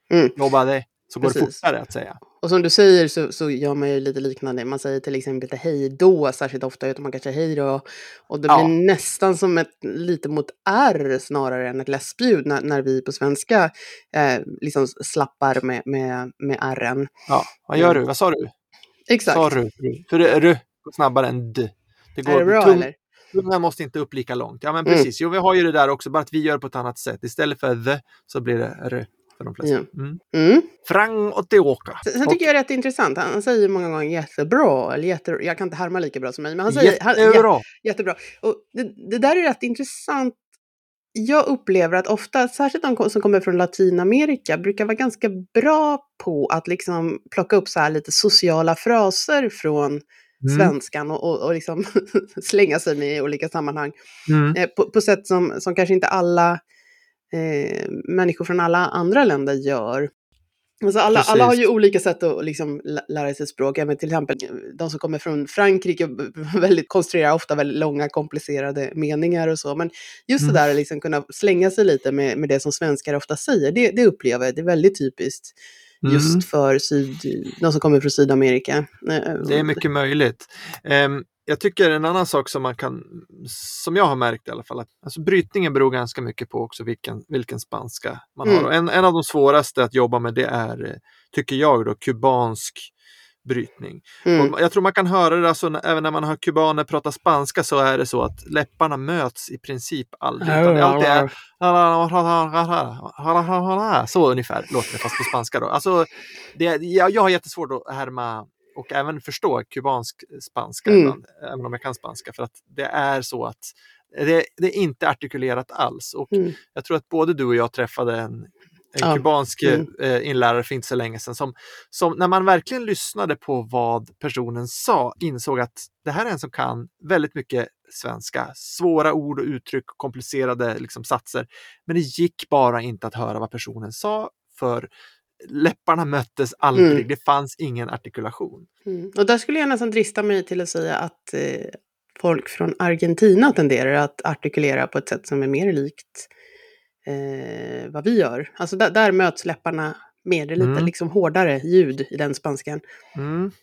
Mm. Jobba det så går Precis. det fortare att säga. Och som du säger så, så gör man ju lite liknande. Man säger till exempel inte hej då särskilt ofta, utan man kanske hej då. Och det ja. blir nästan som ett lite mot R snarare än ett läspljud när, när vi på svenska eh, liksom slappar med, med, med R'n. Ja, vad gör du? Vad sa du? Exakt. Sa du? För R går snabbare än D. Det går, är det bra tung, eller? Tungan måste inte upp lika långt. Ja men mm. precis, mm. jo vi har ju det där också, bara att vi gör på ett annat sätt. Istället för the så blir det R. för de flesta. Mm. Mm. Frang och Teoka. Sen, sen tycker jag det är rätt intressant. Han säger många gånger jättebra, eller jätte, jag kan inte härma lika bra som mig, men han säger jättebra. Han, jättebra. Och det, det där är rätt intressant jag upplever att ofta, särskilt de som kommer från Latinamerika, brukar vara ganska bra på att liksom plocka upp så här lite sociala fraser från mm. svenskan och, och, och liksom slänga sig med i olika sammanhang. Mm. Eh, på, på, sätt som, som kanske inte alla eh, människor från alla andra länder gör. Alltså alla, alla har ju olika sätt att liksom lära sig språk. Men till exempel de som kommer från Frankrike väldigt, konstruerar ofta väldigt långa komplicerade meningar och så. Men just mm. det där att liksom kunna slänga sig lite med, med det som svenskar ofta säger, det, det upplever jag, det är väldigt typiskt just mm. för syd, de som kommer från Sydamerika. Eh, det är mycket möjligt. Um, jag tycker en annan sak som man kan, som jag har märkt i alla fall, att alltså brytningen beror ganska mycket på också vilken, vilken spanska man mm. har. En, en av de svåraste att jobba med det är, tycker jag, då, kubansk brytning. Mm. jag tror man kan höra det, alltså, även när man hör kubaner prata spanska så är det så att läpparna möts i princip aldrig. Utan det alltid är så ungefär låter det fast på spanska. Då. Alltså, det, jag, jag har jättesvårt att härma och även förstå kubansk spanska, mm. ibland, även om jag kan spanska, för att det är så att det, det är inte artikulerat alls. Och mm. jag tror att både du och jag träffade en, en ja. kubansk mm. eh, inlärare för inte så länge sedan som, som när man verkligen lyssnade på vad personen sa insåg att det här är en som kan väldigt mycket svenska, svåra ord och uttryck, komplicerade liksom, satser. Men det gick bara inte att höra vad personen sa för läpparna möttes aldrig, mm. det fanns ingen artikulation. Mm. Och där skulle jag nästan drista mig till att säga att eh, folk från Argentina tenderar att artikulera på ett sätt som är mer likt eh, vad vi gör. Alltså där, där möts läpparna med det lite mm. liksom hårdare ljud i den spanskan. Mm.